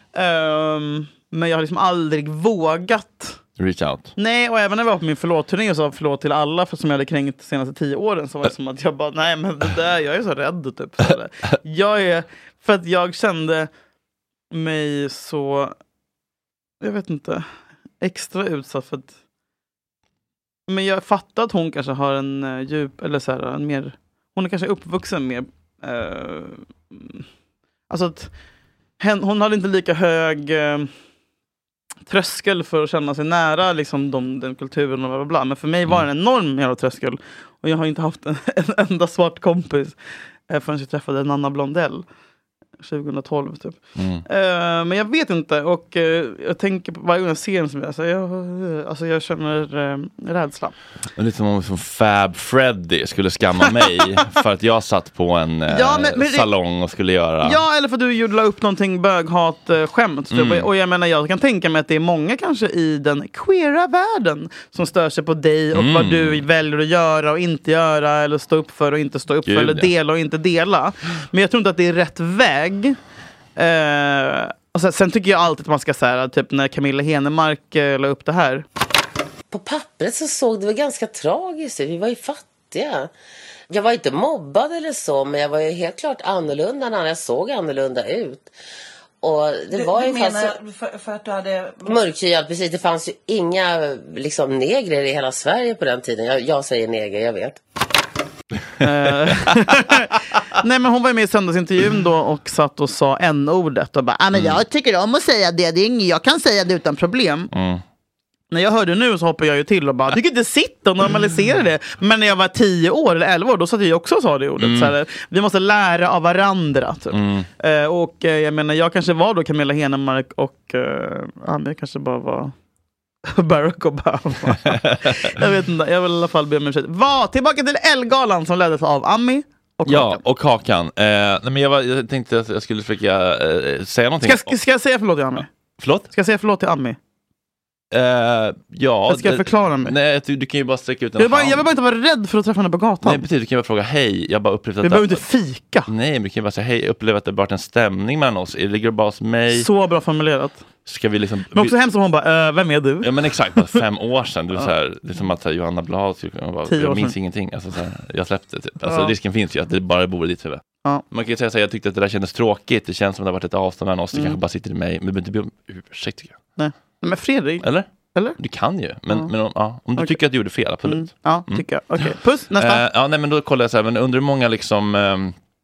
Ehm, men jag har liksom aldrig vågat. Reach out. Nej, och även när jag var på min förlåt-turné och sa förlåt till alla för som jag hade kränkt de senaste tio åren så var det som att jag bara, nej men det där, jag är så rädd typ. Så där. Jag är, för att jag kände mig så, jag vet inte, extra utsatt för att men jag fattar att hon kanske har en eh, djup, eller så här, en mer, hon är kanske uppvuxen mer, eh, alltså att hen, hon hade inte lika hög eh, tröskel för att känna sig nära liksom, de, den kulturen och bla bla bla. Men för mig var det en enorm jävla tröskel. Och jag har inte haft en, en enda svart kompis eh, förrän jag träffade Nanna Blondell. 2012 typ. Mm. Eh, men jag vet inte och eh, jag tänker på varje gång jag ser henne som jag, alltså, jag, alltså, jag känner eh, rädsla. Det är lite som om som Fab Freddy skulle skamma mig för att jag satt på en eh, Ja, men- men det- salong och skulle göra... Mm. Ja, eller för att du gjorde- la upp någonting böghat-skämt. Typ. Och jag menar, jag kan tänka mig att det är många kanske i den queera världen som stör sig på dig och Mm. vad du väljer att göra och inte göra eller stå upp för och inte stå upp Gud, för eller ja. dela och inte dela. Men jag tror inte att det är rätt väg. Eh, och sen, sen tycker jag alltid att man ska säga, typ när Camilla Henemark eh, la upp det här. På pappret så såg det väl ganska tragiskt ut. Vi var ju fattiga. Jag var inte mobbad eller så, men jag var ju helt klart annorlunda när jag såg annorlunda ut. Och det var ju faktiskt... för, för att du hade... Mörkhyad, precis. Det fanns ju inga liksom, negrer i hela Sverige på den tiden. Jag, jag säger neger, jag vet. Nej men hon var ju med i söndagsintervjun då och satt och sa n-ordet och bara ah, men jag tycker om att säga det, det är inget, jag kan säga det utan problem. När jag hörde nu så hoppar jag ju till och bara, du kan inte sitta och normalisera det. Men när jag var 10 år eller 11 år, då satt jag ju också och sa det ordet. Så här, vi måste lära av varandra. Typ. Eh, och eh, jag menar, jag kanske var då Camilla Henemark och eh, ja, men jag kanske bara var Barack Obama. jag vet inte, jag vill i alla fall be om ursäkt. Va, tillbaka till Ellegalan som leddes av Ami och Ja, Håkan. och Kakan. Eh, nej, men jag, var, jag tänkte att jag skulle försöka eh, säga någonting. Ska, ska, ska jag säga förlåt till Ami? Förlåt? Ska jag säga förlåt till Ami? Eh, ja, Jag ska det- förklara mig. Nej, du, du kan ju bara sträcka ut en Jag vill, bara, hand. jag vill bara inte vara rädd för att träffa henne på gatan. Nej, precis. Du kan ju bara fråga hej. Jag bara upplevde att... Vi det- behöver inte fika. Nej, men du kan ju bara säga hej. Jag upplevde att det har varit en stämning mellan oss. Ligger det bara hos mig? Så bra formulerat. Ska vi liksom... Men också hemskt om hon bara, äh, vem är du? Ja men exakt, bara fem år sedan. Det är, så här, det är som att så här, Johanna Blad skulle kunna bara, Tio år jag minns sedan. ingenting. Alltså, så här, jag släppte typ. Alltså, Ja. Risken finns ju att det bara bor i ditt huvud. Ja. Man kan ju säga så här, jag tyckte att det där kändes tråkigt. Det känns som att det har varit ett avstånd mellan Mm. oss. Det kanske bara sitter i mig. Men du behöver inte be om ursäkt tycker jag. Nej. Nej, Men Fredrik, Eller? eller? Du kan ju. Men, Ja. men om, ja, om du Okej. tycker att du gjorde fel, absolut. Mm. Ja, tycker jag. Okej, puss, nästa. Eh, ja, nej, men då kollar jag så här, men undrar hur många liksom, ehm,